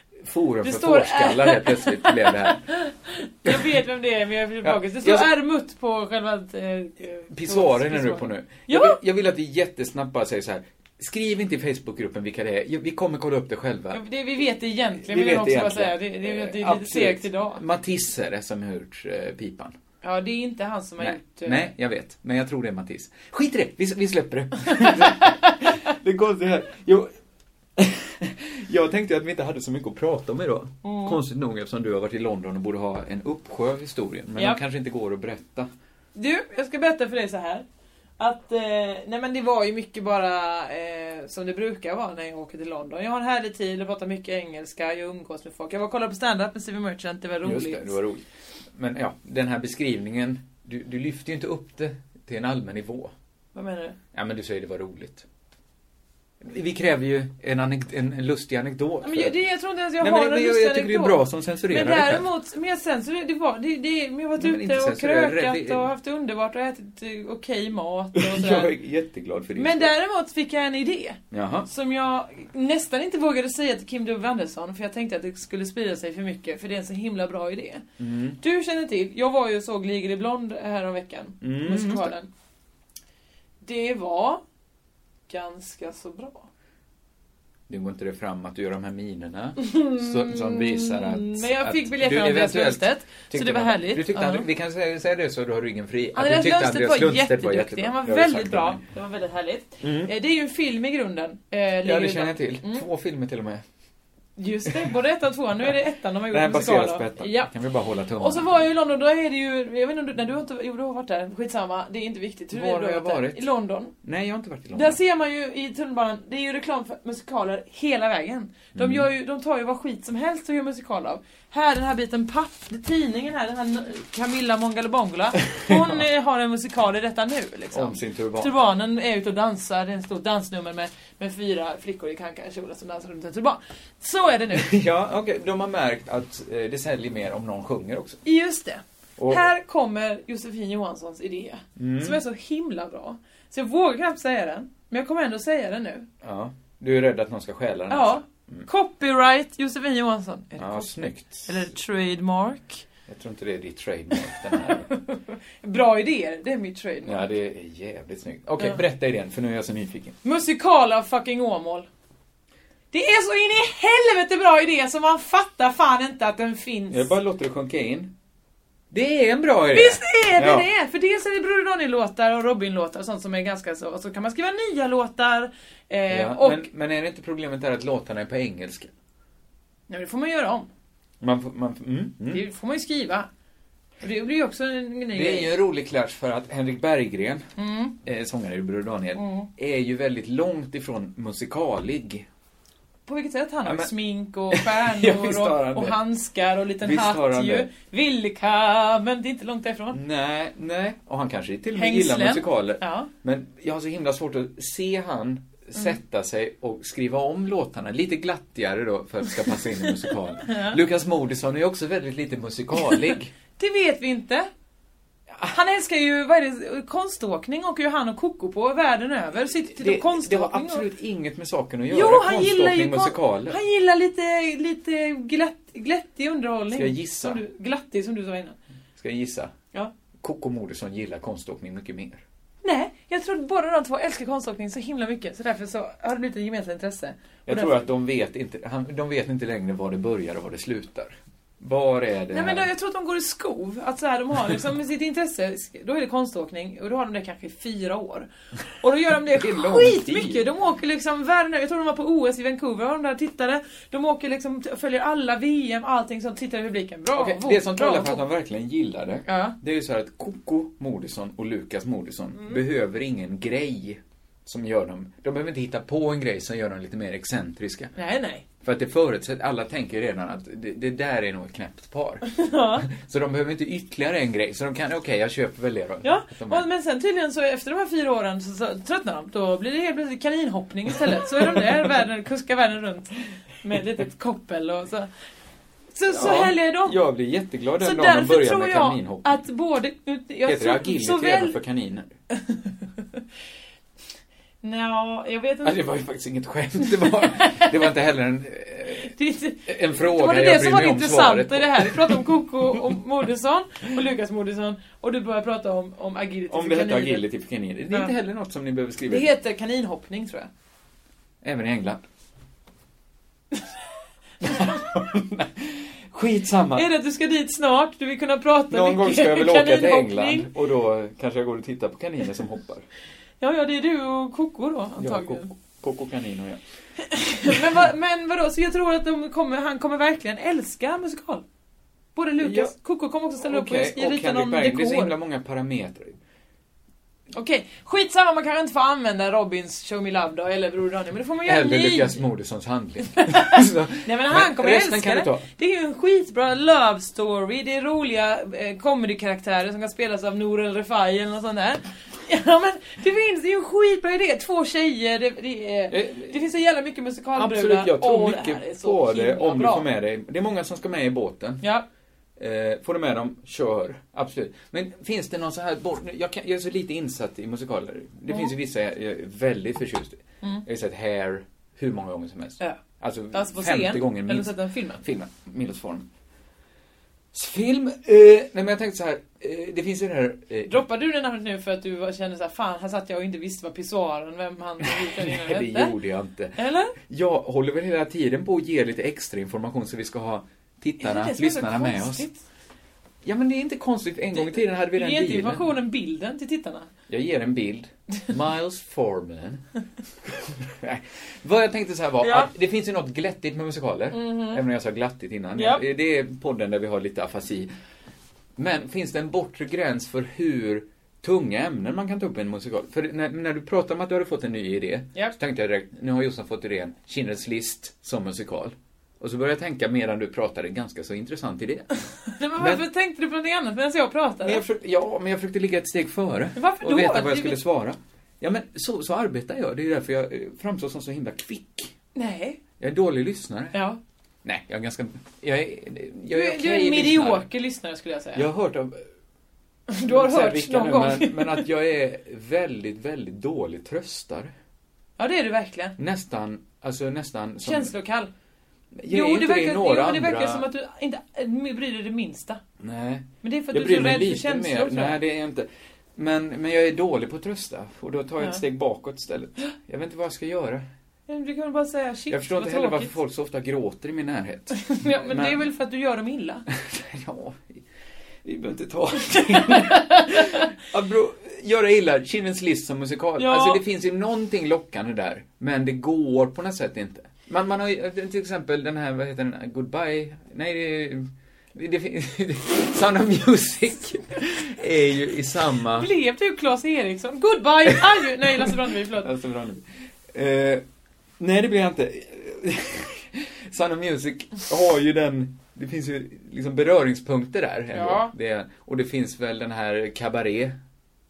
forum Det för står- fårskallar helt plötsligt blev det här. Jag vet vem det är, men jag blir Ja, bakis. Det står jag- ärmutt på själva... eh, Pissoaren är du på nu. Jag vill, jag vill att vi jättesnabbt bara säger så här. Skriv inte i Facebookgruppen vilka det är. Vi kommer kolla upp det själva. Ja, Det vi vet egentligen, Vi vill jag vet också bara säga. egentligen. Det, det, det, det är lite Absolut. segt idag. Matisse är det som har gjort eh, pipan. Ja, det är inte han som har Nej. gjort... eh, Nej, jag vet. Men jag tror det är Matisse. Skit i det! Vi, vi släpper det. det konstiga här. Jo. jag tänkte att vi inte hade så mycket att prata om idag. Mm. Konstigt nog eftersom du har varit i London och borde ha en uppsjö av historien. Men Ja. de kanske inte går att berätta. Du, jag ska berätta för dig så här. Att, eh, nej men det var ju mycket bara eh, som det brukar vara när jag åker till London. Jag har en härlig tid, jag pratar mycket engelska, jag umgås med folk. Jag var och kollade på stand-up med Steven Merchant, det var roligt. Just det, det var roligt. Men ja, den här beskrivningen, du, du lyfte ju inte upp det till en allmän nivå. Vad menar du? Ja, men du säger det var roligt. Vi kräver ju en, anek- en, en lustig anekdot. Ja, Men jag, det, jag tror inte ens jag Nej, har men en jag- jag lustig tycker det är anekdot. bra som censurerar Men det själv. däremot, men jag censurerar, det var, det, det, men jag har varit Nej, men inte ute och censurerar, krökat det- och haft det underbart och ätit eh, okej mat och jag är sådär. jätteglad för din Men skull. däremot fick jag en idé. Jaha. Som jag nästan inte vågade säga till Kim W Andersson för jag tänkte att det skulle sprida sig för mycket för det är en så himla bra idé. Mm. Du känner till, jag var ju och såg Ligger i blond häromveckan. Mm, just musikalen. Det var ganska så bra. Nu går inte det fram att du gör de här minerna så, som visar att... Mm, Men jag fick att biljetter du av Andreas eventuellt Lundstedt, så tyckte det var man- härligt. Du tyckte Ja. Andreas- vi kan säga, säga det så du har ryggen fri. att du Andreas tyckte Lundstedt var jätteduktig, han var Jag har ju väldigt sagt det. bra. Det var väldigt härligt. Mm. Eh, Det är ju en film i grunden. eh, Ja, Ligger Mm. det i känner jag blond. till. Två filmer till och med. Just det, både ettan och tvåan. Nu är det ettan de har gjort Det här musikal baseras av. på ettan. Ja. Kan vi bara hålla tummarna. Och så var jag i London, då är det ju, jag vet inte om du, nej, du har inte, jo du har varit där, skitsamma, det är inte viktigt. Var är har du jag där? varit? I London. Nej, jag har inte varit i Där London. ser man ju i tunnelbanan, det är ju reklam för musikaler hela vägen. De, Mm. gör ju, de tar ju vad skit som helst och gör musikal av. Här, den här biten papp, tidningen här, den här Camilla Mongalobongola, hon eh, har en musikal i detta nu liksom. Om sin turban. Turbanen är ute och dansar, det är en stor dansnummer med, med fyra flickor i kankankjolar som dansar runt en turban. Så är det nu. Ja, okej. De har märkt att eh, det säljer mer om någon sjunger också. Just det. Och- Här kommer Josefin Johanssons idé. Mm. Som är så himla bra. Så jag vågar knappt säga den. Men jag kommer ändå säga den nu. Ja. Du är rädd att någon ska stjäla den? Ja. Copyright Josefin Johansson. Är det Alltså. Mm. Ja, copy? snyggt. Eller trademark. Jag tror inte det är ditt trademark den här. Bra idéer, det är mitt trademark. Ja, det är jävligt snyggt. Okej, Ja. berätta idén för nu är jag så nyfiken. Musikal av fucking Åmål. Det är så in i helvete bra idé som man fattar fan inte att den finns. Jag bara låter det sjunka in. Det är en bra idé! Visst är det Ja. det! För dels är det Broder Ronny-låtar och Robin-låtar och sånt som är ganska så. Och så kan man skriva nya låtar. Eh, Ja, och... men, men är det inte problemet där att låtarna är på engelska? Nej, det får man göra om. Man, får- man, får- mm, mm. Det får man ju skriva. Och det blir ju också en ny Det är ju en rolig clash för att Henrik Berggren, Mm. eh, sångare i Broder Daniel, Mm. är ju väldigt långt ifrån musikalig. På vilket sätt? Han har Ja, men- smink och Ja, stjärnor visst har han och, och det. handskar och liten Visst har hatt han ju. det. Mm. Vilka, men det är inte långt därifrån. Nej, nej. Och han kanske till och med Hängslen. gillar musikaler. Ja. Mm. Men jag har så himla svårt att se han sätta sig och skriva om låtarna lite glattigare då för att det ska passa in i musikal. Ja. Lukas Moodysson är ju också väldigt lite musikalig. Det vet vi inte. Han älskar ju, vad är det, konståkning åker ju han och Koko på världen över. Sitter det, Det, och konståkning det har och- absolut inget med saken att göra. Jo, han gillar ju Konståkning, musikaler. Han gillar lite, lite glatt, glättig underhållning. Ska jag gissa? Som du, glattig som du sa innan. Ska jag gissa? Ja. Koko Moodysson gillar konståkning mycket mer. Nej, jag tror att båda de två älskar konståkning så himla mycket så därför så har det blivit ett gemensamt intresse. Jag Och tror därför- att de vet, inte, han, de vet inte längre var det börjar och var det slutar. Var är det Nej men här? då, jag tror att de går i skov. Att så här, de har liksom sitt intresse, då är det konståkning och då har de det kanske i fyra år. Och då gör de det, Det är lång skitmycket. tid. De åker liksom världen över. Jag tror de var på OS i Vancouver och de där tittade. De åker liksom, t- följer alla VM, allting som tittar i publiken. Bra, Okej, vårt, det som talar bra, för att vårt. han verkligen gillar det, Ja. Mm. det är ju så här att Koko Moodysson och Lukas Moodysson behöver ingen grej som gör dem... De behöver inte hitta på en grej som gör dem lite mer excentriska. Nej nej. För att det förutsätter, alla tänker redan att det, det där är nog ett knäppt par. Ja. så de behöver inte ytterligare en grej, så de kan, okej jag köper väl det då. Ja, Att de och- men sen tydligen så efter de här fyra åren så, så tröttnar de. Då blir det helt plötsligt kaninhoppning istället. Så är de där världen, kuskar världen runt med ett litet koppel och så. Så, så Ja, helger de. Jag blir jätteglad Så den dagen de därför börjar tror med jag kaninhopp. att både... Jag Heter det agility så även väl, för kaniner? Nja, jag vet Ja, det inte. var ju faktiskt inget skämt. Det var, det var inte heller en, Det, är inte- en det fråga var det, jag det bryr som var mig det om svaret intressanta i på. det här. Vi pratade om Koko och Moodysson och Lukas Moodysson och du börjar prata om, om agility Om för det hette kaniner. agility för kaniner. Det är Ja. inte heller något som ni behöver skriva Det ut. heter kaninhoppning tror jag. Även i England. Skitsamma. Är det att du ska dit snart? Du vill kunna prata Någon mycket gång ska jag väl åka till kaninhoppning. England och då kanske jag går och tittar på kaniner som hoppar. Ja, ja, det är du och Koko då Jag, antagligen. Koko- Koko kanin och jag. men, vad, men vadå, så jag tror att de kommer, han kommer verkligen älska musikal. Både Lukas, Koko kommer också ställa Okej, upp och och rita Henrik någon Berg. Det är så himla dekor. många parametrar. Okej, skitsamma man kanske inte får använda Robins Show Me Love då, eller Broder Ronny, men då får man göra en Eller ny. Lukas Moodyssons handling. Nej men han Men kommer resten älska kan vi det. ta. Det är ju en skitbra love story, det är roliga eh, comedy-karaktärer som kan spelas av Nour El Refai eller något sånt där. Ja men det finns, det är ju en skitbra idé. Två tjejer, det, det, är, Eh, det finns så jävla mycket musikalbrudar. Absolut, jag tror Åh, det här är mycket så på det himla om du bra. får med dig. Det är många som ska med i båten. Ja. Eh, får du med dem, kör. Absolut. Men finns det någon så här bort... Jag, kan, jag är så lite insatt i musikaler. Det Mm. finns ju vissa jag är väldigt förtjust i. Mm. Jag har sett Hair hur många gånger som helst. Ja. Alltså, Alltså på 50 scen? gånger Eller minst. sett den filmen? Filmen, Milos form. S- Film? Eh, nej men jag tänkte så här. Eh, det finns ju det här... Eh, Droppade du det namnet nu för att du var- kände såhär, fan här satt jag och inte visste vad pissoaren, vem han nej, vilka det hette? gjorde jag inte. Eller? Jag håller väl hela tiden på att ge lite extra information så vi ska ha tittarna, det som är så lyssnarna med oss. konstigt? Ja men det är inte konstigt, en gång i tiden hade vi Du den ger inte dealen. informationen bilden till tittarna. Jag ger en bild. Miles Forman. Nej. Vad jag tänkte så här var Ja. att det finns ju något glättigt med musikaler. Mhm. Även om jag sa glattigt innan. Eh, Ja. Det är podden där vi har lite afasi. Men finns det en bortre gräns för hur tunga ämnen man kan ta upp i en musikal? För när, när du pratade om att du hade fått en ny idé. Ja. Så tänkte jag direkt, nu har Jossan fått idén Kindreds list som musikal. Och så började jag tänka medan du pratade, en ganska så intressant idé. Nej, men Men- varför tänkte du på något annat medan jag Men pratade? jag försökte, ja, men jag försökte ligga ett steg före. Men varför och då? veta vad Det- jag skulle svara. Ja, men så, så arbetar jag. Det är ju därför jag eh, framstår som så himla kvick. Nej. Jag är dålig lyssnare. Ja. Nej, jag är ganska... Jag är... Jag Du, är, är- okej du är en lyssnare. medioker lyssnare skulle jag säga. Jag har hört av... du har jag säger hört vilka någon nu, gång. Men, men att jag är väldigt, väldigt dålig tröstare. Ja det är du verkligen. Nästan, alltså nästan som... Känslokall. Ger inte det verkar, några jo, det verkar andra- som att du inte äh, bryr dig det minsta. Nej. Men det är för att jag du bryr är så mig rädd för lite känslor, mer. tror jag. Nej, det är jag inte. Men, men jag är dålig på att trösta och då tar jag Ja. ett steg bakåt istället. Jag vet inte vad jag ska göra. Men Du kan bara säga shit, jag förstår vad inte heller varför tråkigt. folk så ofta gråter i min närhet. ja, men, det är Men- väl för att du gör dem illa. ja, vi- vi behöver inte ta att bro, Göra illa, Kindrens list som musikal. Ja. Alltså det finns ju någonting lockande där, men det går på något sätt inte. Man, man har ju till exempel den här, vad heter den, Goodbye? Nej, det är... Det, det, fin- Sound of Music är ju i samma... Blev du typ Claes Eriksson? Goodbye! Adjö! Nej, Lasse Brandeby, förlåt. Alltså, bra nu. Eh, nej, det blir jag inte. Sound of Music har ju den, det finns ju liksom beröringspunkter där. ändå. Ja. Det, och det finns väl den här Cabaret.